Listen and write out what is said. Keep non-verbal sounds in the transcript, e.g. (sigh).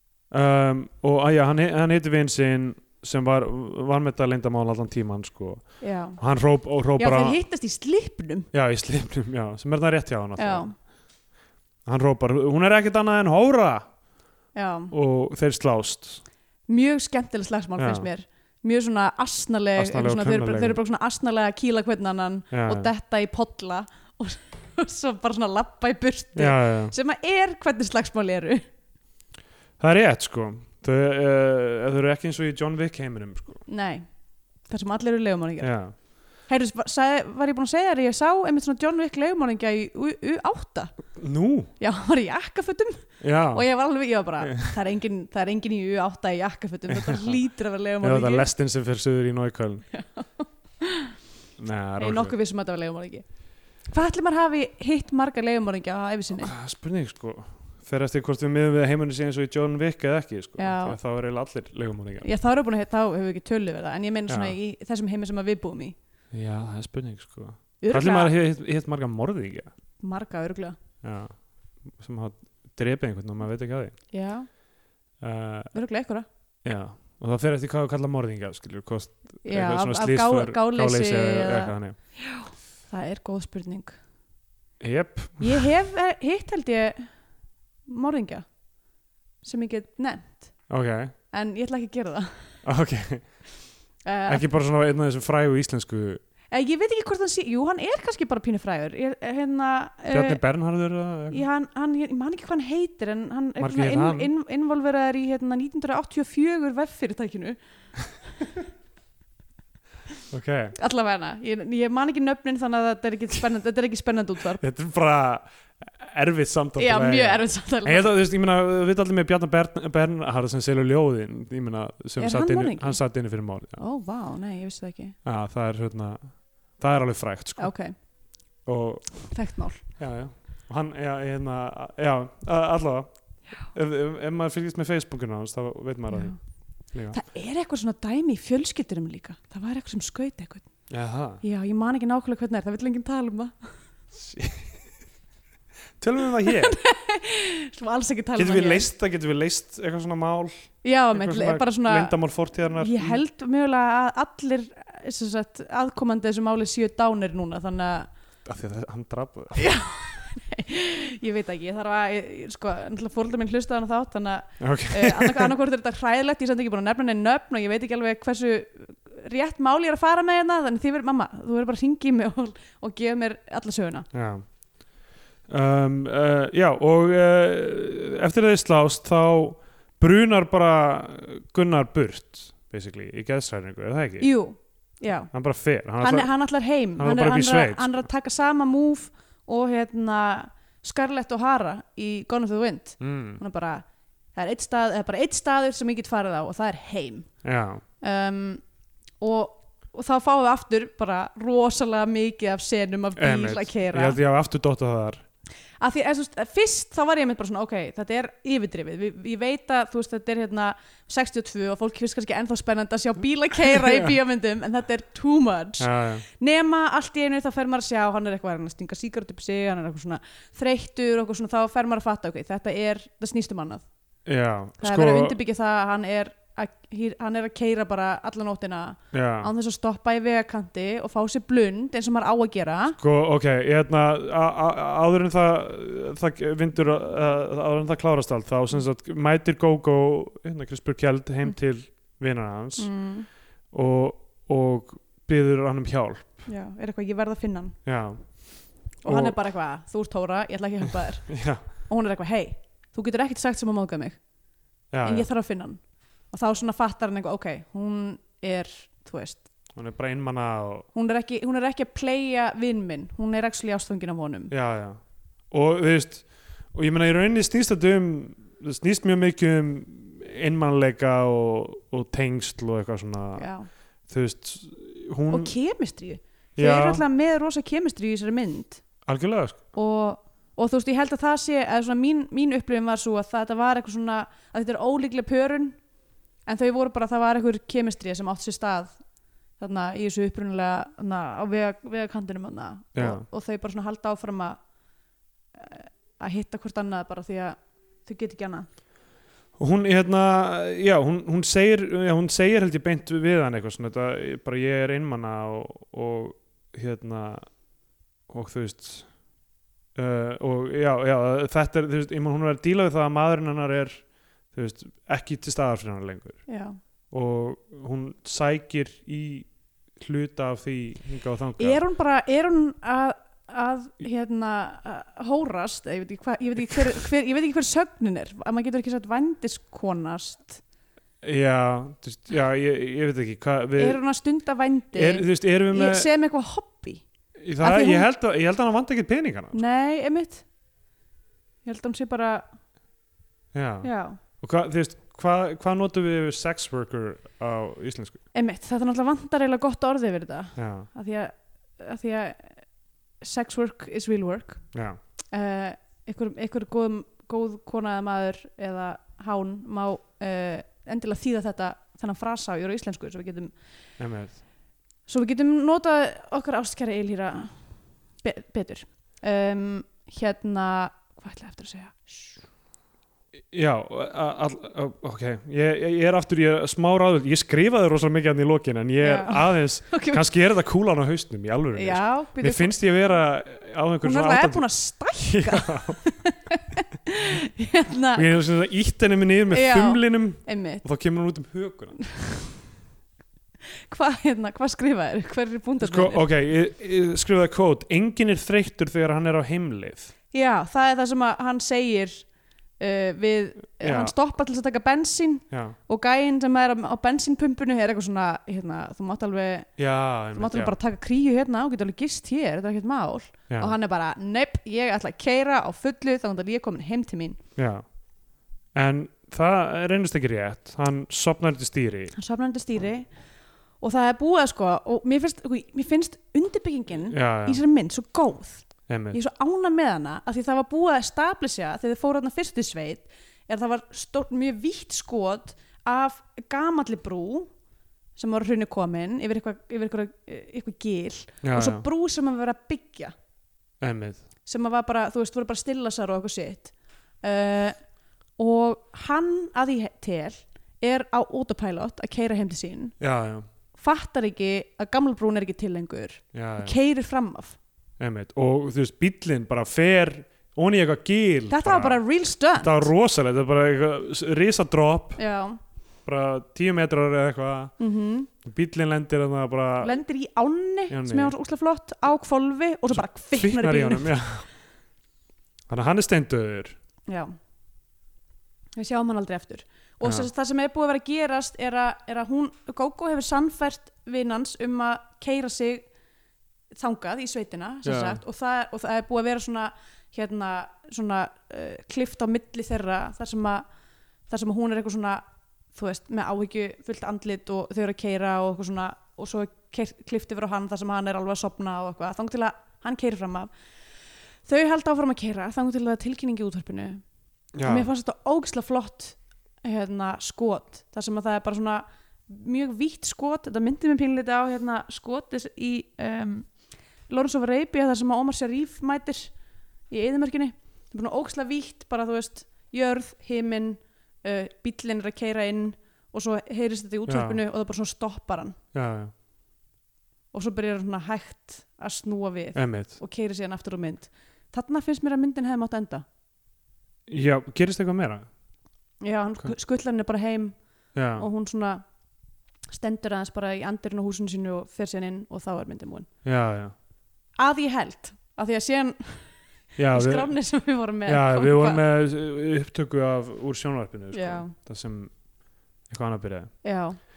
um, og að já, hann, hi- hann hittir vin sinn sem var, var með þetta leyndamál allan tíman sko, já, og hann hróp, og já hrópar á- þeir hittast í slipnum já, í slipnum, já, sem er það rétt hjá hann já, hann hrópar, hún er ekkert annað en hóra já og þeir slást mjög skemmtileg slagsmál Já. finnst mér mjög svona asnaleg, Asnaleg eitthvað svona, þeir, eru og bara- klunnaleg. þeir eru bara svona asnalega að kýla hvern annan Já. og detta í podla og, (laughs) og svo bara svona lappa í burtu já, já, já sem að er hvernig slagsmál eru Það er rétt sko Þau, uh, þau eru ekki eins og í John Wick heiminum sko. nei, þar sem allir eru legumáningar Já, Heyrðu, var, sagði- var ég búin að segja þér að ég sá einmitt svona John Wick legumáninga í U- U8 Nú? já, (laughs) hann var í jakkafötum Já, og ég var alveg, ég var bara það er engin, það er engin í U8 í jakkafötum (laughs) þetta hlýtur að vera Já, það er legumáningi lestin sem fyrir söður í Nóiköln Nei, það ég er er nokkuð vissum að þetta var legumáningi hvað ætlir maður hafi hitt marga legumáningi á æfisinni? Ah, Spurning sko Fer eftir hvort við miðum við heiminum sé eins og í John Wick eða ekki sko. Já. Þegar Þá er eiginlega allir legumáningar Já, þá erum við búin að þá hefur við ekki tölu verið það, en ég meina svona Já. í þessum heimi sem að við búum í. Já, það er spurning sko Það er Öruglega, maður hitt hit marga morðingja marga öruglega. Já Sem hafa drepið einhvern og maður veit ekki að Já, því uh, öruglega einhverja. Já Og það fer eftir hvað við kalla morðingja skilur, kost, Já, af, af gá, gáleysi eða, það er góð spurning. Jep, Ég hef eh, hitt held ég morðingja sem ég get nefnt, ok en ég ætla ekki að gera það. Ok, Uh, ekki bara svona einn af þessum frægu íslensku Eh, ég veit ekki hvort hann sé, jú, hann er kannski bara pínu frægur. Ég, hérna, eh, Bjarni Bernharður eða eitthvað? Já, hann, hann, ég man ekki hvað hann heitir en hann er Margir svona heitir inn, hann. inn, involveraður í hérna, 1984 veffyrirtækinu Ok, allavega hana, ég, ég man ekki nöfnin þannig að þetta er ekki spennandi, þetta er ekki spennandi (laughs) útvarp þetta er bara erfitt samtal já, að mjög eiga. erfitt En ég samtala held að, þú veist, ég meina, við veit allir með Bjarni Bern, Bernharður sem selur ljóðin Ég meina, sem Er satt hann inn morðingi? Hann satt inn fyrir mál já. ó, vá, nei, ég vissi það ekki Já, það er hérna Það er alveg frægt, sko ok, Og, þekkt mál já, já Og hann, já, hérna, já, a- allavega Ef, ef, ef maður fylgist með Facebookinu hans, þá veit maður að Já. því líka. það er eitthvað svona dæmi í fjölskyldurum líka það var eitthvað sem skaut eitthvað Já, það. já, ég man ekki nákvæmlega hvernig er, það vill enginn tala um það (laughs) Tölum við um það hér. sem alls ekki tala um Getum það við hér. leist það, getum við leist eitthvað svona mál já, Eitthvað með, bara svona leyndarmál fortíðarinnar ég held mögulega að allir sem sagt, aðkomandi þessu máli séu dánir núna þannig að af því að það- hann draf ég veit ekki, ég þarf að ég- sko, fórhaldar minn hlustaði hann þátt þannig að okay. uh, annarkvort er þetta hræðilegt ég er samt ekki búin að nefna neina nöfn og ég veit ekki alveg hversu rétt mál ég er að fara með hérna þannig þið verður, mamma, þú verður bara að ringi mig og, og gefa mér alla söguna já. Um, uh, já og uh, eftir að þið slást þá brunar bara Gunnar burt basically í geðsræningu, er það ekki? Jú, já, hann bara fer hann hann, ætlar- hann allar heim hann var er, bara upp í hann, er, sveit, hann er að taka sama múf og hérna Scarlett og Hara í Gone with the Wind mm, hún er bara, það er eitt, stað, það er bara eitt staður sem ég get farið á og það er heim já, um, og, og þá fáum við aftur bara rosalega mikið af senum af bíl einmitt. að ég keira held ég hafa aftur dottað þar að því, eða, þú veist, eh, fyrst þá var ég með bara svona ok, þetta er yfirdrifið, Vi, ég veit að þú veist, þetta er hérna 62 og fólki finnst kannski ennþá spennandi að sjá bíla keira í (laughs) Já. bíómyndum en þetta er too much já, já. nema allt í einu þá fer maður að sjá hann er eitthvað hann er að stinga síkart upp í sig, hann er eitthvað svona þreyttur og eitthvað svona, þá fer maður að fatta ok, þetta er, það snýst um annað já, það er sko verið að undirbyggja það að hann er að, hýr- hann er að keira bara alla nótina já. án þess að stoppa í vegakanti og fá sér blund eins og maður á að gera Sko, ok, ég hefna, a- a- áður en það, það vindur, uh, áður en það klárast allt, þá sem sagt mætir Gógó, hérna Krispur Kjeld, heim til vinar hans mm, og, og byður hann um hjálp, já, er eitthvað, ég verð að finna hann já, og, hann er bara eitthvað, þú ert Tóra, ég ætla ekki að hjálpa þér já, og hún er eitthvað, hei, þú getur ekkert sagt sem að móðga mig já, en já. ég þarf að finna hann og þá svona fattar hann eitthvað, ok, hún er þú veist, hún er bara einmanna og, hún er ekki, hún er ekki að playa vinn minn, hún er ekki ástöngin af honum já, já, og þú veist, og ég meina í rauninni snýst þetta um, það snýst mjög mikið um einmannleika og, og tengsl og eitthvað svona, já. þú veist, hún, og kemistríu, þau eru já, alltaf með rosa kemistríu í þessari mynd algjörlega, sko, og, og þú veist, ég held að það sé eða svona mín, mín upplifin var svo að það- þetta var eitthvað svona, að þetta er ólíkleg pörun en þau voru bara, það var eitthvað kemistrið sem átt sér stað þarna í þessu upprunalega þarna, á vega- vegakantinum þarna Já. og, og þau bara svona halda áfram að eh, að hitta hvort annað bara því að þau get ekki annað hún hérna, já, hún, hún segir já, hún segir held ég beint við hann eitthvað svona, þetta, bara ég er einmana og, og hérna og þú veist uh, og já, já, þetta er þú veist, ég man hún er að díla við það að maðurinn hennar er þú veist, ekki til staðar fyrir hann lengur Já. og hún sækir í hluta af því hingað og þangað er hún bara, er hún að að hérna að hórast, eða ég veit ekki, hva, ég veit ekki hver, hver, ég veit ekki hver sögnin er, að maður getur ekki sagt vændiskonast, já, þú veist, já, ég, ég veit ekki hvað við, er hún að stunda vændi er, þú veist, erum við Ég- með sem eitthvað hobby það, af því hún- ég, held að, ég held að hann vandi ekki peningana nei, einmitt ég held að hún sé bara já, Og hvað, þú veist, hvað, hvað notum við yfir sex worker á íslensku? einmitt, þetta er náttúrulega vantar eiginlega gott orðið yfir þetta Já, af því að, af því að sex work is real work já, uh, ykkur, ykkur góð, góð kona eða maður eða hán má uh, endilega þýða þetta þennan frasa á jöru íslensku svo við getum, emið. svo við getum notað okkar ástkæra eilhýra be, betur um, hérna, hvað ætlaði eftir að segja Já, a- all, a- ok, ég, ég er aftur, ég er smá ráðvöld, ég skrifaði rosalega mikið hann í lokin en ég er Já. aðeins, okay, kannski er þetta kúlan á haustnum í alvöru. já, um sko. Mér byrju, finnst ég vera á einhverjum hún er alltaf búin að stækka Já, (laughs) hérna, ég er svona ítt henni minni yfir með Já. þumlinum einmitt, og þá kemur hún út um (laughs) höguna. hvað hérna, hva skrifa þér, hver er Sko, búndarbrunir? ok, ég, ég skrifaði kót, enginn er þreyttur þegar hann er á heimleið. Já, það er það sem að hann segir uh, við, Já. hann stoppar til þess að taka bensín Já, og gæinn sem er á bensínpumpinu er eitthvað svona, hérna, þú mátt alveg, þú já, mátt einmitt, já. alveg bara taka kríu hérna og geta alveg gist hér, þetta er ekkert mál. já. Og hann er bara, neip, ég ætla að keira á fullu þá að ég er komin heim til mín. Já, en það reynist ekki rétt, hann sopnar til stýri. Hann safnar undir stýri og það er búið að sko, og mér finnst, mér finnst undirbyggingin Já, í já, þessari mynd svo góð. emmitt. ég er svo ána með hana að því það var búið að stablisja þegar þið fóru hann fyrst í sveit er það var stórt mjög vítt skot af gamalli brú sem var hrunni komin yfir eitthvað, yfir eitthvað, eh, eitthvað gil Já, og svo já, brú sem að vera að byggja emmitt. sem að var bara, þú veist, voru bara stillasar og eitthvað sitt uh, og hann að því til er á autopilot að keira heim til sín Já, já, fattar ekki að gamla brún er ekki til lengur já, og já, keirir fram af emmitt. Og þú veist, bíllinn bara fer onni eitthvað gil. þetta var bara real stunt Þetta var rosalegt, þetta var bara eitthvað risadrop, já, bara tíu metrar eða eitthvað. mhm Bíllinn lendir en það bara lendir í ánni Í ánni. sem er hans úslega flott á kvolfi og svo bara kviknar í kviknar í bílunum honum, já. Þannig að hann er steindöður. já við sjáum hann aldrei eftir og Já. sem, sagt það sem er búið að vera að gerast er að, er að hún, Gógó hefur sannfært vinnans um að keira sig þangað í sveitina sem Já. sagt, og, það, og það er búið að vera svona hérna, svona uh, klift á milli þeirra þar sem að, þar sem að hún er eitthvað svona þú veist, með áhyggju fullt andlit og þau eru að keira og eitthvað svona og svo er keyrt- klift yfir á hann þar sem hann er alveg að sopna og eitthvað, þang til að hann keiri fram af þau held áfram að keira þannig til það er tilkynning í útvarpinu já, mér fannst þetta ógislega flott hérna, skot þar sem að það er bara svona mjög vítt skot þetta myndi mér pínleiti á hérna, skotis í um, Lawrence of Arabia þar sem að Omar Sharif mætir í eðimörkinni það er bara ógislega vítt bara þú veist jörð, himinn, uh, bíllinn er að keira inn og svo heyrist þetta í útvarpinu og það bara svona stoppar hann já, já, og svo byrjar hann svona hægt að snúa við emmitt og keiri síðan aftur á mynd þarna finnst mér að myndin hefði mátt enda já, gerist eitthvað meira já, hann Hvað? okay. skullar henni bara heim já, og hún svona stendur aðeins bara í andirinn á húsinu sínu og fer síðan inn og þá er myndin múin já, já, að ég held, að því að síðan ja, já við- skrafni sem við vorum með já, kom við vorum eitthvað- með upptöku af úr sjónvarpinu sko, Já. það sem eitthvað annað byrjaði já,